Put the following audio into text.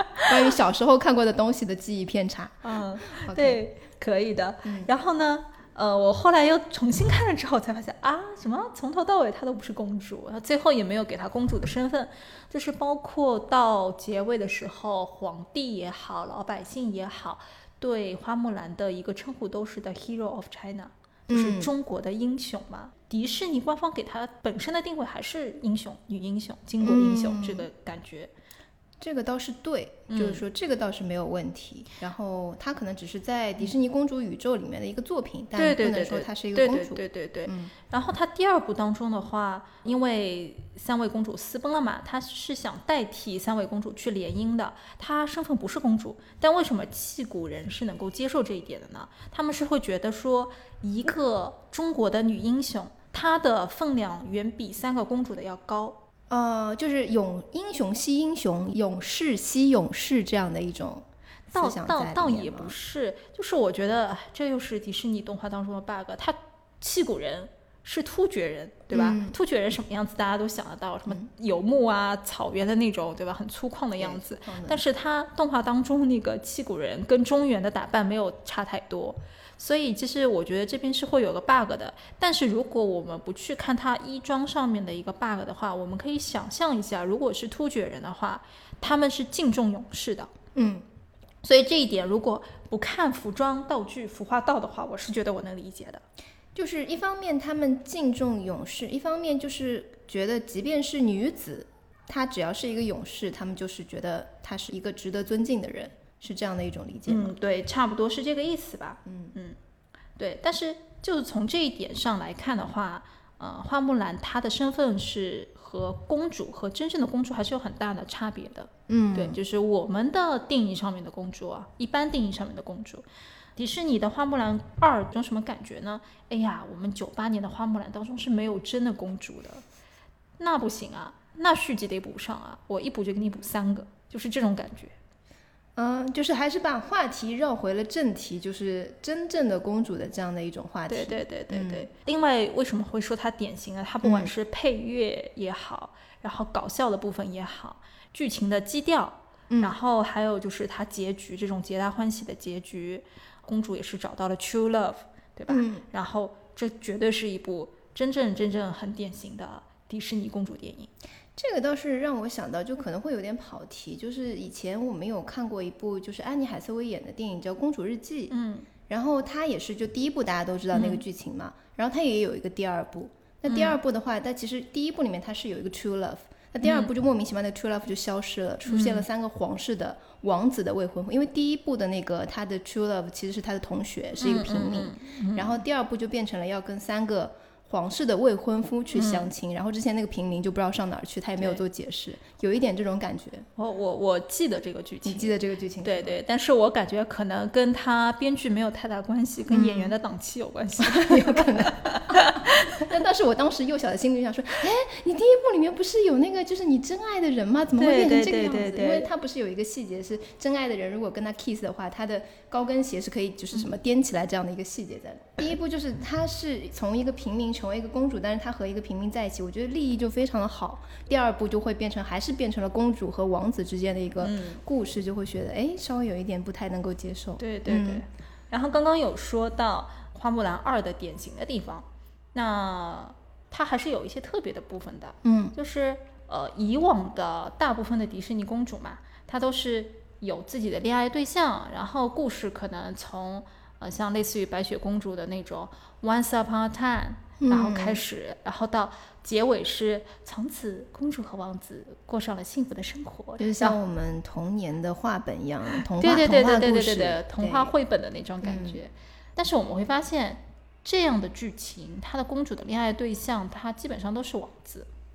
关于小时候看过的东西的记忆偏差。嗯，对，可以的。然后呢？呃，我后来又重新看了之后，才发现啊，什么从头到尾她都不是公主，最后也没有给她公主的身份，就是包括到结尾的时候，皇帝也好，老百姓也好，对花木兰的一个称呼都是 The Hero of China，就是中国的英雄嘛。迪士尼官方给她本身的定位还是英雄、女英雄、巾帼英雄这个感觉。这个倒是对，就是说这个倒是没有问题。然后它可能只是在迪士尼公主宇宙里面的一个作品，但不能说她是一个公主。对对对。然后它第二部当中的话，因为三位公主私奔了嘛，她是想代替三位公主去联姻的。她身份不是公主，但为什么弃骨人是能够接受这一点的呢？他们是会觉得说，一个中国的女英雄，她的分量远比三个公主的要高。呃，就是勇英雄惜英雄，勇士惜勇士这样的一种倒倒倒也不是，就是我觉得这又是迪士尼动画当中的 bug。他气骨人是突厥人，对吧？突厥人什么样子大家都想得到，什么游牧啊、草原的那种，对吧？很粗犷的样子。但是他动画当中那个气骨人跟中原的打扮没有差太多。所以其实我觉得这边是会有个 bug 的，但是如果我们不去看它衣装上面的一个 bug 的话，我们可以想象一下，如果是突厥人的话，他们是敬重勇士的，嗯，所以这一点如果不看服装道具服化道的话，我是觉得我能理解的。就是一方面他们敬重勇士，一方面就是觉得即便是女子，她只要是一个勇士，他们就是觉得她是一个值得尊敬的人。是这样的一种理解吗？嗯，对，差不多是这个意思吧。嗯嗯，对。但是就是从这一点上来看的话，呃，花木兰她的身份是和公主和真正的公主还是有很大的差别的。嗯，对，就是我们的定义上面的公主啊，一般定义上面的公主。迪士尼的花木兰二有什么感觉呢？哎呀，我们九八年的花木兰当中是没有真的公主的，那不行啊，那续集得补上啊，我一补就给你补三个，就是这种感觉。嗯，就是还是把话题绕回了正题，就是真正的公主的这样的一种话题。对对对对对。另外，为什么会说它典型呢？它不管是配乐也好，然后搞笑的部分也好，剧情的基调，然后还有就是它结局这种皆大欢喜的结局，公主也是找到了 true love，对吧？嗯。然后这绝对是一部真正真正很典型的迪士尼公主电影。这个倒是让我想到，就可能会有点跑题。就是以前我们有看过一部，就是安妮海瑟薇演的电影，叫《公主日记》。嗯，然后她也是就第一部大家都知道那个剧情嘛，然后她也有一个第二部。那第二部的话，但其实第一部里面它是有一个 true love，那第二部就莫名其妙的 true love 就消失了，出现了三个皇室的王子的未婚夫。因为第一部的那个他的 true love 其实是他的同学，是一个平民，然后第二部就变成了要跟三个。皇室的未婚夫去相亲，然后之前那个平民就不知道上哪儿去，他也没有做解释，有一点这种感觉。我我我记得这个剧情，你记得这个剧情？对对，但是我感觉可能跟他编剧没有太大关系，跟演员的档期有关系，有可能。但但是我当时幼小的心里想说，哎，你第一部里面不是有那个就是你真爱的人吗？怎么会变成这个样子？因为他不是有一个细节是真爱的人如果跟他 kiss 的话，他的高跟鞋是可以就是什么颠起来这样的一个细节在。第一部就是他是从一个平民。成为一个公主，但是她和一个平民在一起，我觉得利益就非常的好。第二部就会变成，还是变成了公主和王子之间的一个故事，就会觉得，哎，稍微有一点不太能够接受。对对对。然后刚刚有说到花木兰二的典型的地方，那它还是有一些特别的部分的。嗯，就是呃，以往的大部分的迪士尼公主嘛，她都是有自己的恋爱对象，然后故事可能从呃，像类似于白雪公主的那种 Once Upon a Time。然后开始，然后到结尾是从此公主和王子过上了幸福的生活，就是像我们童年的画本一样，童话对对对对对对对童话绘本的那种感觉。但是我们会发现，这样的剧情，她的公主的恋爱对象，她基本上都是王子。